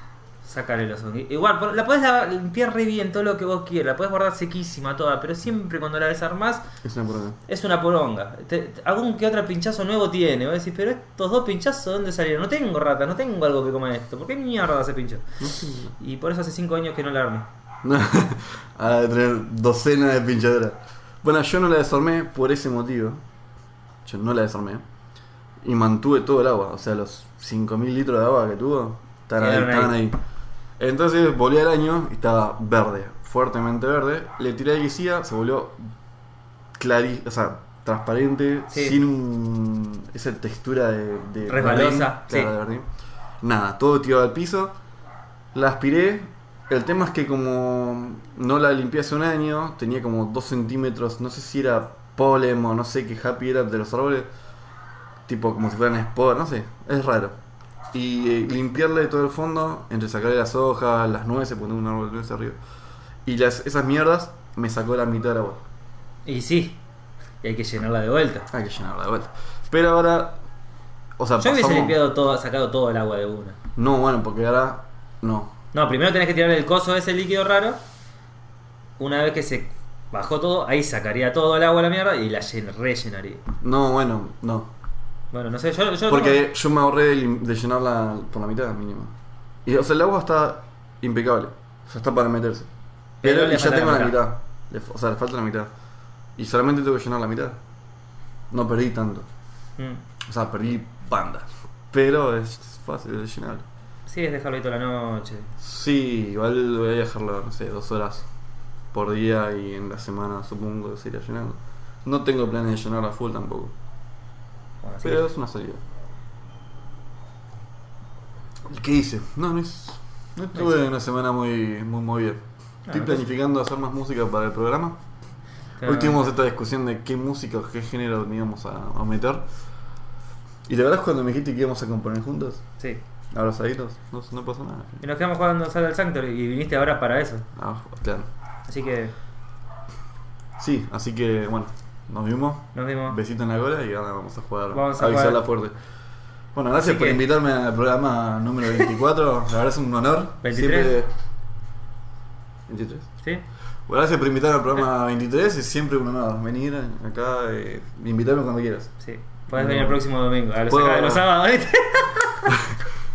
Sacarle los hongui- Igual, por- la podés lavar- limpiar re bien todo lo que vos quieras. La podés guardar sequísima toda, pero siempre cuando la desarmás es una poronga. Es una poronga. Te- te- algún que otro pinchazo nuevo tiene. Vos decís, pero estos dos pinchazos, ¿de ¿dónde salieron? No tengo rata, no tengo algo que coma esto. ¿Por qué mierda se pinchó? No sé. Y por eso hace cinco años que no la armo. a tener docenas de pinchaderas. Bueno, yo no la desarmé por ese motivo. Yo no la desarmé. Y mantuve todo el agua. O sea, los 5.000 litros de agua que tuvo estaban ahí. Quedaron ahí. estaban ahí. Entonces volví al año y estaba verde, fuertemente verde. Le tiré el guisía, se volvió clarí, o sea, transparente, Sí. sin un- esa textura de, de Resbalosa, verdín, sí. claro, de verdín. Nada, todo tirado al piso. La aspiré. El tema es que como no la limpié hace un año, tenía como 2 centímetros, no sé si era polen o no sé qué happy era de los árboles, tipo como si fueran sport, no sé, es raro. Y eh, limpiarle todo el fondo, entre sacarle las hojas, las nueces, poner un árbol de nueces arriba, y las, esas mierdas me sacó la mitad de la vuelta. Y sí, y hay que llenarla de vuelta. Hay que llenarla de vuelta. Pero ahora, o sea, Yo hubiese pasamos- limpiado todo, sacado todo el agua de una. No, bueno, porque ahora no. No, primero tenés que tirar el coso de ese líquido raro. Una vez que se bajó todo, ahí sacaría todo el agua a la mierda y la llen- rellenaría. No, bueno, no. Bueno, no sé, yo... yo Porque yo me ahorré de, lim- de llenarla por la mitad mínimo. Y, o sea, el agua está impecable. O sea, está para meterse. Pero Pero, le y ya falta tengo la la mitad. Le f- o sea, le falta la mitad. Y solamente tengo que llenar la mitad. No perdí tanto. Mm. O sea, perdí banda. Pero es fácil de llenar. Sí, es dejarlo ahí toda la noche. Sí, igual voy a dejarlo, no sé, dos horas por día y en la semana supongo que se irá llenando. No tengo planes de llenarla full tampoco. Bueno, así Pero es una salida. ¿Y qué hice? No, no es. No Ah, tuve una semana muy, muy movida. Estoy entonces- planificando hacer más música para el programa. que- Hoy tuvimos esta discusión de qué música o qué género íbamos a, a meter. Y la verdad es cuando me dijiste que íbamos a componer juntos, Sí. abrazaditos, no, no pasó nada. Y nos quedamos jugando Sala del Sanctuary y viniste ahora para eso. Ah, claro. Así que Sí, así que bueno, nos vimos. nos vimos. Besito en la gola y ahora vamos a jugar. Vamos a avisarla jugar. fuerte. Bueno, gracias Así por que- invitarme al programa número 24. La verdad es un honor. 23. Siempre... 23. ¿Sí? Bueno, gracias por invitarme al programa 23. Es siempre un honor venir acá eh, invitarme cuando quieras. Sí. Podés venir el próximo domingo. A los, Puedo- acá de los sábados, ¿viste?